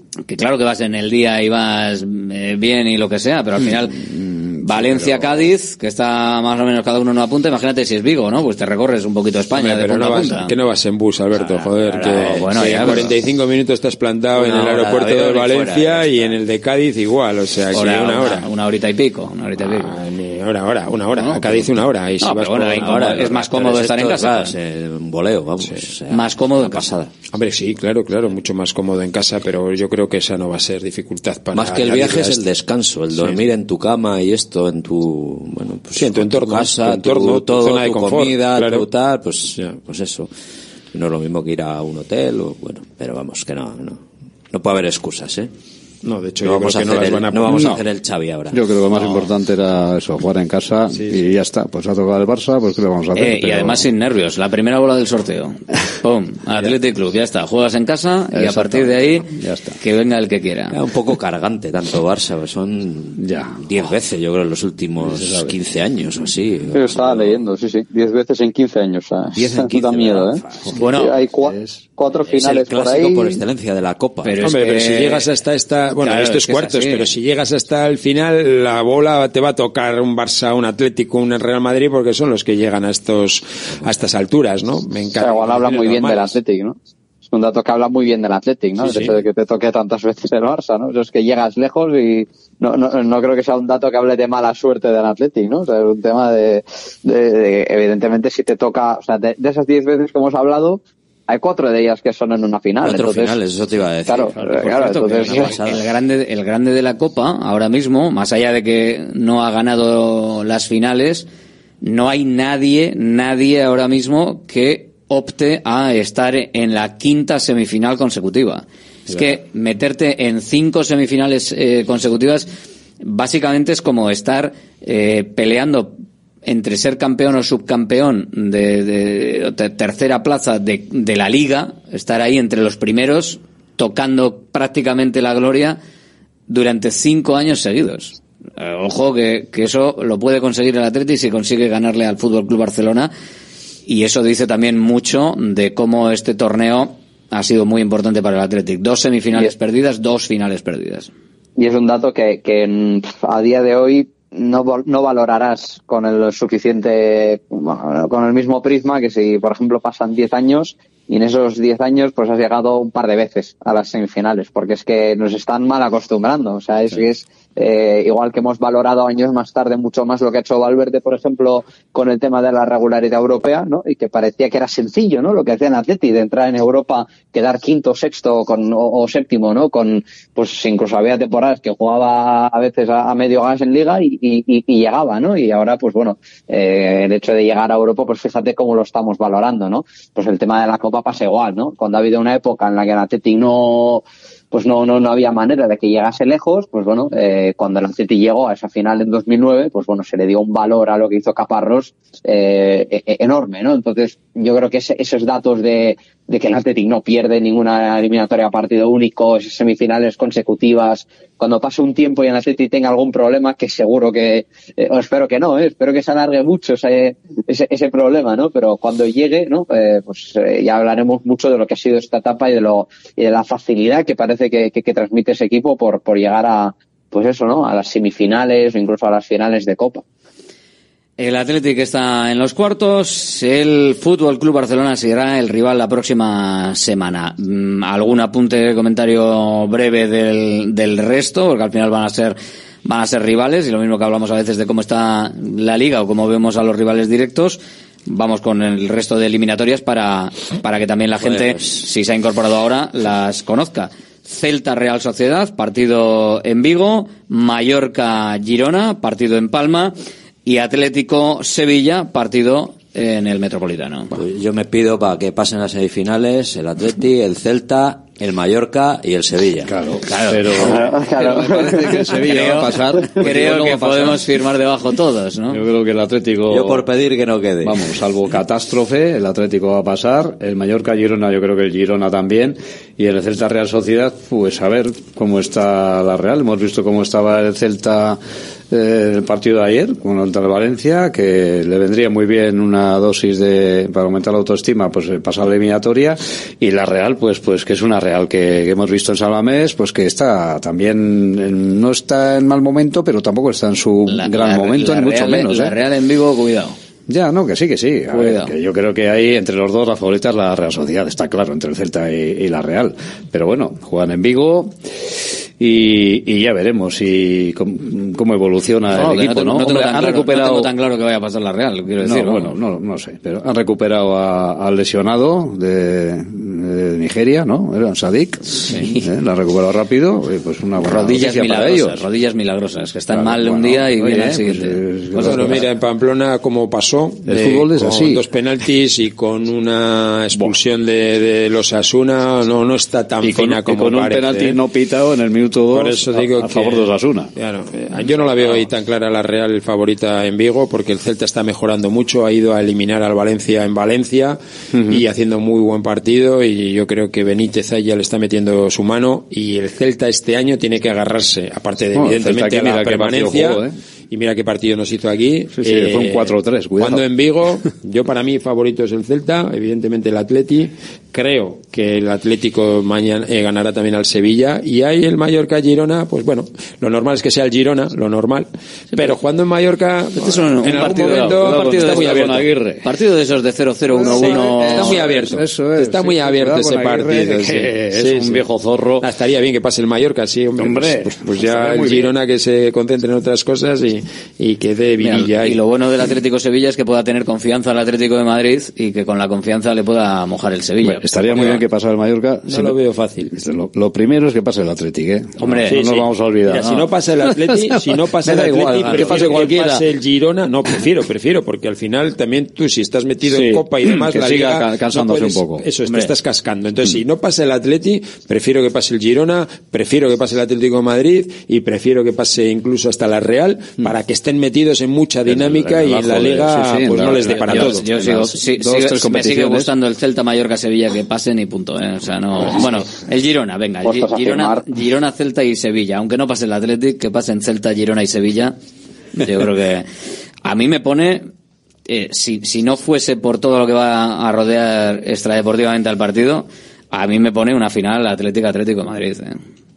que claro que vas en el día y vas eh, bien y lo que sea, pero al final Valencia-Cádiz, que está más o menos cada uno en una punta. Imagínate si es Vigo, ¿no? Pues te recorres un poquito España Hombre, de pero punta no a vas, punta. que no vas en bus, Alberto, joder, claro, que, bueno, ya, en pero- 45 minutos estás plantado en el aeropuerto de fuera, Valencia y en el de Cádiz igual, o sea, que Hora, una hora. Una horita y pico, una horita y pico. Hora, hora, una hora. No, a Cádiz una hora. Y si no, vas pero bueno, por- ahí como- es más cómodo estar en casa. un voleo, vamos. o sea, Más cómodo en casa. Hombre, sí, claro, claro, mucho más cómodo en casa, pero yo creo que esa no va a ser dificultad para Más que el viaje es el descanso, el Sí. dormir en tu cama y esto, en tu, bueno, pues Sí, en tu entorno, casa, tu entorno, tu todo, zona de tu confort, comida, claro. tu tal, pues, pues eso. No es lo mismo que ir a un hotel o, bueno, pero vamos, que no, no. No puede haber excusas, ¿eh? No, de hecho, no yo vamos, creo a que no hacer las el, van a no vamos a hacer el Xavi ahora. Yo creo que lo más No. importante era eso, jugar en casa y ya está. Pues ha tocado el Barça, pues ¿qué le vamos a hacer? Eh, y Pero- además sin nervios. La primera bola del sorteo. ¡Pum! Athletic Club, ya está. Juegas en casa y a partir de ahí que venga el que quiera. Era un poco cargante tanto Barça, pues son ya 10 veces, yo creo, en los últimos 15 años o así. Yo estaba leyendo, sí, sí. Diez veces en 15 años. o sea, 10 en 15, da miedo, ¿eh? Bueno, Sí, hay cua- cuatro Es el finales por clásico ahí. por excelencia de la Copa. Hombre, pero si llegas hasta esta, bueno, Claro, esto es es que es cuartos, pero si llegas hasta el final, la bola te va a tocar un Barça, un Atlético, un Real Madrid, porque son los que llegan a estos, a estas alturas, ¿no? Me O sea, encanta. igual habla muy bien del. Athletic, ¿no? Es un dato que habla muy bien del Athletic, ¿no? Sí, el sí. hecho de que te toque tantas veces el Barça, ¿no? Eso es que llegas lejos y no, no, no creo que sea un dato que hable de mala suerte del Athletic, ¿no? O sea, es un tema de, de- de- evidentemente si te toca, o sea, de, de esas diez veces que hemos hablado, hay cuatro de ellas que son en una final. Cuatro entonces, finales, eso te iba a decir. Claro, Por claro, cierto, que entonces, el, grande, el grande de la Copa, ahora mismo, más allá de que no ha ganado las finales, no hay nadie, nadie ahora mismo que opte a estar en la quinta semifinal consecutiva. Es que meterte en cinco semifinales eh, consecutivas básicamente es como estar eh, peleando entre ser campeón o subcampeón de, de- de tercera plaza de, de la liga, estar ahí entre los primeros, tocando prácticamente la gloria durante cinco años seguidos. Eh, ojo que, que eso lo puede conseguir el Atleti si consigue ganarle al Fútbol Club Barcelona y eso dice también mucho de cómo este torneo ha sido muy importante para el Athletic. Dos semifinales perdidas, dos finales perdidas. y es un dato que, que mm, a día de hoy no, no valorarás con el suficiente, bueno, con el mismo prisma que si, por ejemplo, pasan 10 años y en esos 10 años pues has llegado un par de veces a las semifinales, porque es que nos están mal acostumbrando. O sea, es que es eh, igual que hemos valorado años más tarde mucho más lo que ha hecho Valverde, por ejemplo, con el tema de la regularidad europea, ¿no? Y que parecía que era sencillo, ¿no? Lo que hacía en Atleti de entrar en Europa, quedar quinto, sexto con, o, o séptimo, ¿no? Con, pues incluso había temporadas que jugaba a veces a, medio gas en liga y, llegaba, ¿no? Y ahora, pues bueno, eh, el hecho de llegar a Europa, pues fíjate cómo lo estamos valorando, ¿no? Pues el tema de la Copa pasa igual, ¿no? Cuando ha habido una época en la que el Atleti no, pues no, no, no había manera de que llegase lejos, pues bueno, eh, cuando el Atleti llegó a esa final en 2009, pues bueno, se le dio un valor a lo que hizo Caparrós eh, e- e- enorme, ¿no? Entonces, yo creo que ese- esos datos de, de que el Athletic no pierde ninguna eliminatoria a partido único, semifinales consecutivas, cuando pase un tiempo y el Athletic tenga algún problema, que seguro que, eh, o espero que no, ¿eh? espero que se alargue mucho ese, ese, ese problema, ¿no? Pero cuando llegue, ¿no? Eh, pues eh, ya hablaremos mucho de lo que ha sido esta etapa y de lo, y de la facilidad que parece que, que, que transmite ese equipo por, por llegar a, pues eso, ¿no? A las semifinales o incluso a las finales de Copa. El Athletic está en los cuartos. El Fútbol Club Barcelona será el rival la próxima semana. Mm, ¿Algún apunte, comentario breve del, del resto? Porque al final van a ser van a ser rivales y lo mismo que hablamos a veces de cómo está la liga o cómo vemos a los rivales directos. Vamos con el resto de eliminatorias para, para que también la gente, Pues- si se ha incorporado ahora, las conozca. Celta Real Sociedad, partido en Vigo, Mallorca Girona, partido en Palma y Atlético Sevilla, partido en el Metropolitano. Pues yo me pido para que pasen las semifinales el Atleti, el Celta, el Mallorca y el Sevilla. Claro, Claro. pero, pero me parece que el Sevilla Creo- va a pasar. Creo no que pasar. podemos firmar debajo todos, ¿no? Yo creo que el Atlético. Yo por pedir que no quede. Vamos, salvo catástrofe, el Atlético va a pasar, el Mallorca Girona, yo creo que el Girona también, y el Celta Real Sociedad, pues a ver cómo está la Real. Hemos visto cómo estaba el Celta el partido de ayer contra el Valencia, que le vendría muy bien una dosis de para aumentar la autoestima, pues eh, pasar la eliminatoria y la Real, pues pues que es una Real que, que hemos visto en Salamés, pues que está también no está en mal momento, pero tampoco está en su gran La- momento la ni mucho Real- menos. La ¿eh? Real en vivo, cuidado. Ya, no, que sí, que sí. A ver, Cuidado. que yo creo que hay entre los dos la favorita es la Real Sociedad, está claro, entre el Celta y, y la Real. Pero bueno, juegan en Vigo y, y ya veremos si cómo, cómo evoluciona No, el equipo, tengo- ¿no? tengo Hombre, han claro, no recuperado tengo tan claro que vaya a pasar la Real, quiero decir. no, bueno, no, no sé, pero han recuperado a- al lesionado de, de Nigeria, ¿no? Era Sadik, ¿eh? la han recuperado rápido, pues una buena rodillas milagrosas, ellos. rodillas milagrosas, que están Claro, mal un bueno, día y oye, viene al pues, siguiente. Cosas Bueno, que mira, en Pamplona como pasó, El de- fútbol es con así. dos penaltis y con una expulsión de, de los Asuna, no, no está tan Y con, fina y como con un parece, penalti ¿eh? no pitado en el minuto Por eso digo a, que- favor de Osasuna. Claro, yo no la veo ahí tan clara la Real favorita en Vigo porque el Celta está mejorando mucho, ha ido a eliminar al Valencia en Valencia y haciendo muy buen partido y yo creo que Benítez ahí ya le está metiendo su mano y el Celta este año tiene que agarrarse, aparte de evidentemente a la permanencia. ¿eh? Y mira qué partido nos hizo aquí. Eh, Sí, sí, fue un 4-3, cuidado. Cuando en Vigo, yo para mí favorito es el Celta, evidentemente el Atleti. Creo que el Atlético mañana eh, ganará también al Sevilla. Y ahí el Mallorca Girona, pues bueno, lo normal es que sea el Girona, lo normal. pero jugando en Mallorca, Este es un, un en algún partido, momento un partido está de muy esos- abierto. Partido de esos de 0-0-1-1. Sí, está muy abierto. Eso es, está sí, muy sí, abierto ese Aguirre, partido. que sí. es Sí, un sí. viejo zorro. Ah, estaría bien que pase el Mallorca, sí, hombre. Hombre, pues, pues estaría ya el muy bien. Girona que se concentre en otras cosas y, y que dé Mira, y lo bueno del Atlético Sevilla es que pueda tener confianza al Atlético de Madrid y que con la confianza le pueda mojar el Sevilla. Bueno, estaría muy bien que pasara el Mallorca. No lo veo fácil. Lo, lo primero es que pase el Atlético, ¿eh? Hombre, no, Sí, nos sí. vamos a olvidar. Mira, si no pasa el Atleti, si no pasa el prefiero que pase cualquiera. pase el Girona, no, prefiero, prefiero, porque al final también tú si estás metido Sí, en Copa y demás, que la siga Liga, ca- no cansándose puedes- un poco. Eso, es, te Hombre. estás cascando. Entonces, si no pasa el Atleti, prefiero que pase el Girona, prefiero que pase el Atlético de Madrid y prefiero que pase incluso hasta la Real para que estén metidos en mucha dinámica en el y en la de- Liga sí, sí, en pues no les dé para yo, todo. yo sigo, las sí, dos, sigue- tres me sigue gustando el Celta Mallorca Sevilla que pasen y punto eh. o sea no bueno el Girona venga Girona. Girona Celta y Sevilla aunque no pase el Athletic que pasen Celta Girona y Sevilla yo creo que a mí me pone eh, si, si no fuese por todo lo que va a rodear extradeportivamente al partido a mí me pone una final Atlético Atlético de Madrid eh.